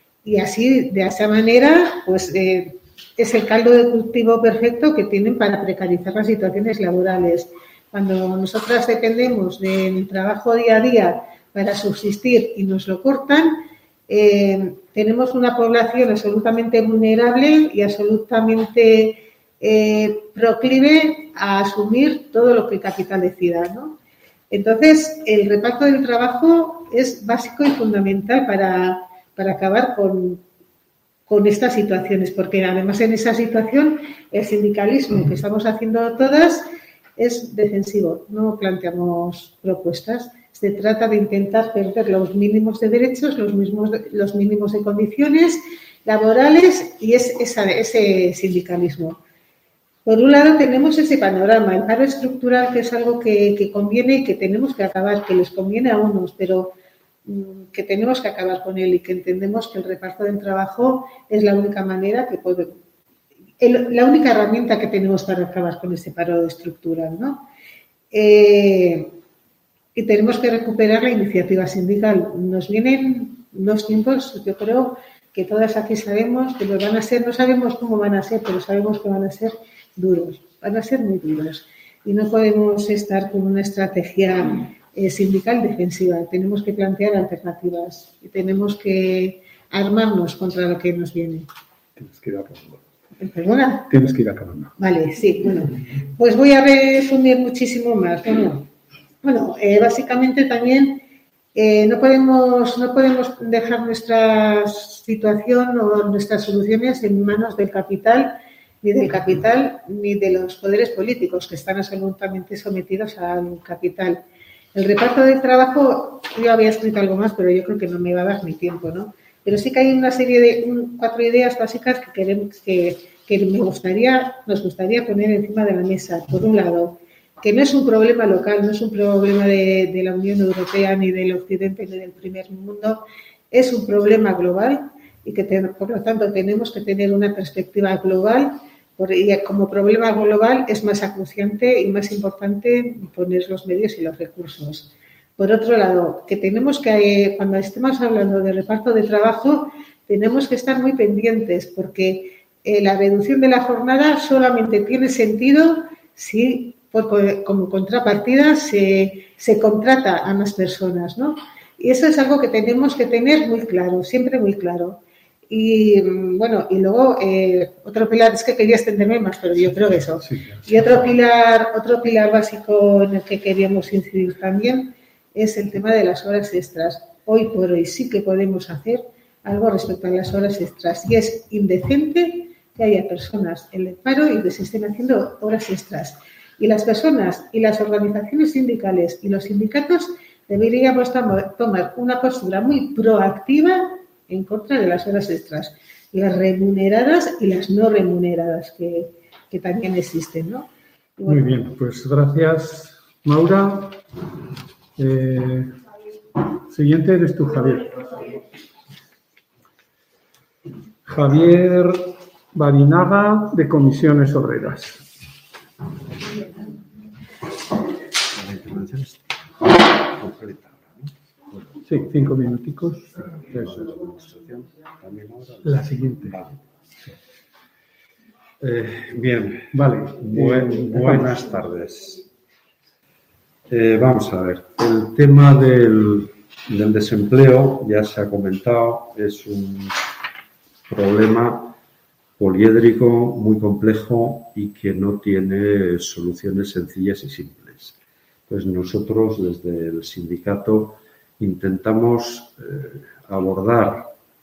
Y así, de esa manera, pues eh, es el caldo de cultivo perfecto que tienen para precarizar las situaciones laborales. Cuando nosotras dependemos del trabajo día a día para subsistir y nos lo cortan, eh, tenemos una población absolutamente vulnerable y absolutamente eh, proclive a asumir todo lo que el capital decida. ¿no? Entonces, el reparto del trabajo es básico y fundamental para, acabar con, con estas situaciones, porque además en esa situación el sindicalismo que estamos haciendo todas es defensivo, no planteamos propuestas. Se trata de intentar perder los mínimos de derechos, los, mismos, los mínimos de condiciones laborales y es ese sindicalismo. Por un lado tenemos ese panorama, el paro estructural, que es algo que, conviene y que tenemos que acabar, que les conviene a unos, pero mm, que tenemos que acabar con él y que entendemos que el reparto del trabajo es la única manera que podemos, la única herramienta que tenemos para acabar con ese paro estructural, ¿no? Eh, y tenemos que recuperar la iniciativa sindical. Nos vienen unos tiempos, yo creo que todas aquí sabemos que los van a ser, no sabemos cómo van a ser, pero sabemos que van a ser duros, van a ser muy duros. Y no podemos estar con una estrategia eh, sindical defensiva. Tenemos que plantear alternativas y tenemos que armarnos contra lo que nos viene. Tienes que ir acabando. ¿Perdona? Tienes que ir acabando. Vale, sí, bueno. Pues voy a resumir muchísimo más. Bueno, bueno eh, básicamente también eh, no, podemos, no podemos dejar nuestra situación o nuestras soluciones en manos del capital ni del capital ni de los poderes políticos que están absolutamente sometidos al capital. El reparto del trabajo, yo había escrito algo más, pero yo creo que no me va a dar ni tiempo, ¿no? Pero sí que hay una serie de cuatro ideas básicas que queremos que, que me gustaría, nos gustaría poner encima de la mesa. Por un lado, que no es un problema local, no es un problema de, de la Unión Europea, ni del Occidente, ni del primer mundo, es un problema global y que por lo tanto tenemos que tener una perspectiva global y como problema global es más acuciante y más importante poner los medios y los recursos. Por otro lado, que tenemos que, cuando estemos hablando de reparto de trabajo, tenemos que estar muy pendientes porque eh, la reducción de la jornada solamente tiene sentido si como contrapartida se, se, contrata a más personas, ¿no? Y eso es algo que tenemos que tener muy claro, siempre muy claro. Y bueno, y luego eh, otro pilar, es que quería extenderme más, pero yo creo que eso. Y otro pilar, otro pilar básico en el que queríamos incidir también es el tema de las horas extras. Hoy por hoy sí que podemos hacer algo respecto a las horas extras. Y es indecente que haya personas en el paro y que se estén haciendo horas extras. Y las personas y las organizaciones sindicales y los sindicatos deberíamos tomar una postura muy proactiva en contra de las horas extras, las remuneradas y las no remuneradas que, también existen, ¿no? Muy bien, pues gracias, Maura. Eh, siguiente eres tú, Javier. Javier Barinaga, de Comisiones Obreras. Sí, cinco minuticos. La siguiente. Eh, bien, vale. buenas tardes. Eh, vamos a ver. El tema del, del desempleo, ya se ha comentado, es un problema poliédrico muy complejo y que no tiene soluciones sencillas y simples. Pues nosotros desde el sindicato intentamos eh, abordar